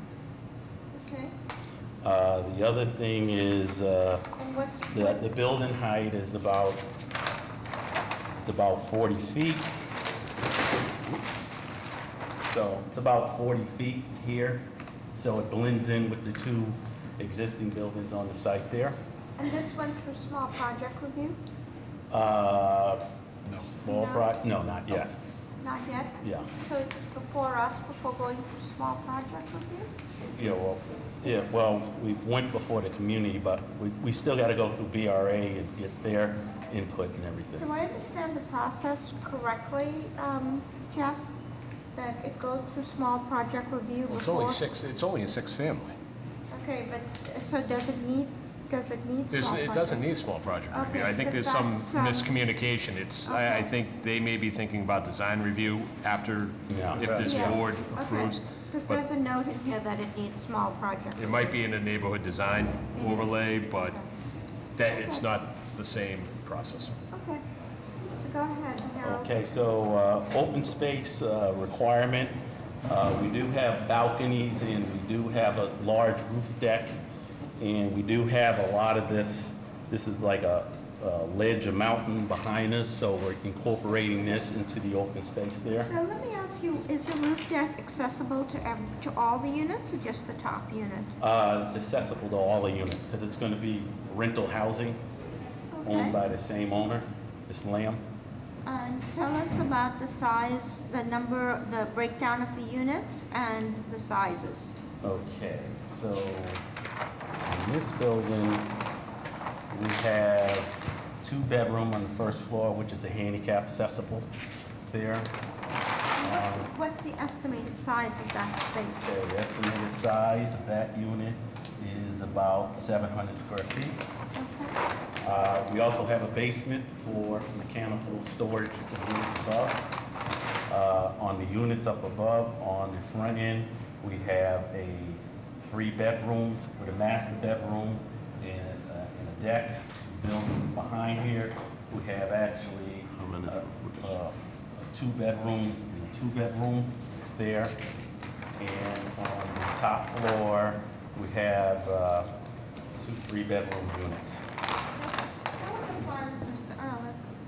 Okay, Uh, the other thing is, uh, and what's, the, the building height is about, it's about forty feet. So it's about forty feet here, so it blends in with the two existing buildings on the site there. and this went through small project review? Uh, No. small No. pro, no, not yet, Not yet? yeah. So it's before us, before going through small project review? Yeah, well, yeah, well, we went before the community, but we, we still gotta go through BRA and get their input and Do everything. I understand the process correctly, um, Jeff? That it goes through small project review before? Well, It's only six, it's only a six-family. Okay, but, uh, so does it need, does it need small There's, project? it doesn't need small project review. Okay, I think because there's some that's, um, miscommunication. It's, I, I Okay. think they may be thinking about design review after, Yeah. if this Yes, board okay. approves. Because but- there's a note in here that it needs small project. It might be in a neighborhood design overlay, but that, it's not the same process. Okay, so go ahead, Harold. Okay, so, uh, open space, uh, requirement, uh, we do have balconies and we do have a large roof deck. And we do have a lot of this, this is like a, a ledge, a mountain behind us, so we're incorporating this into the open space there. So let me ask you, is the roof deck accessible to, ev- to all the units or just the top unit? Uh, it's accessible to all the units, because it's gonna be rental housing. Okay. owned by the same owner, Miss Lamb. And tell us about the size, the number, the breakdown of the units and the sizes. Okay, so in this building, we have two bedroom on the first floor, which is a handicap accessible there. And What's, what's the estimated size of that space? Okay, the estimated size of that unit is about 700 square feet. Okay. Uh, We also have a basement for mechanical storage of the units above. Uh, On the units up above, on the front end, we have a three bedrooms with a master bedroom and a- and a deck. Building behind here, we have actually uh, uh, two bedrooms and a two-bedroom there. And on the top floor, we have uh, two three-bedroom units. What are the plans, Mr. Ehrlich?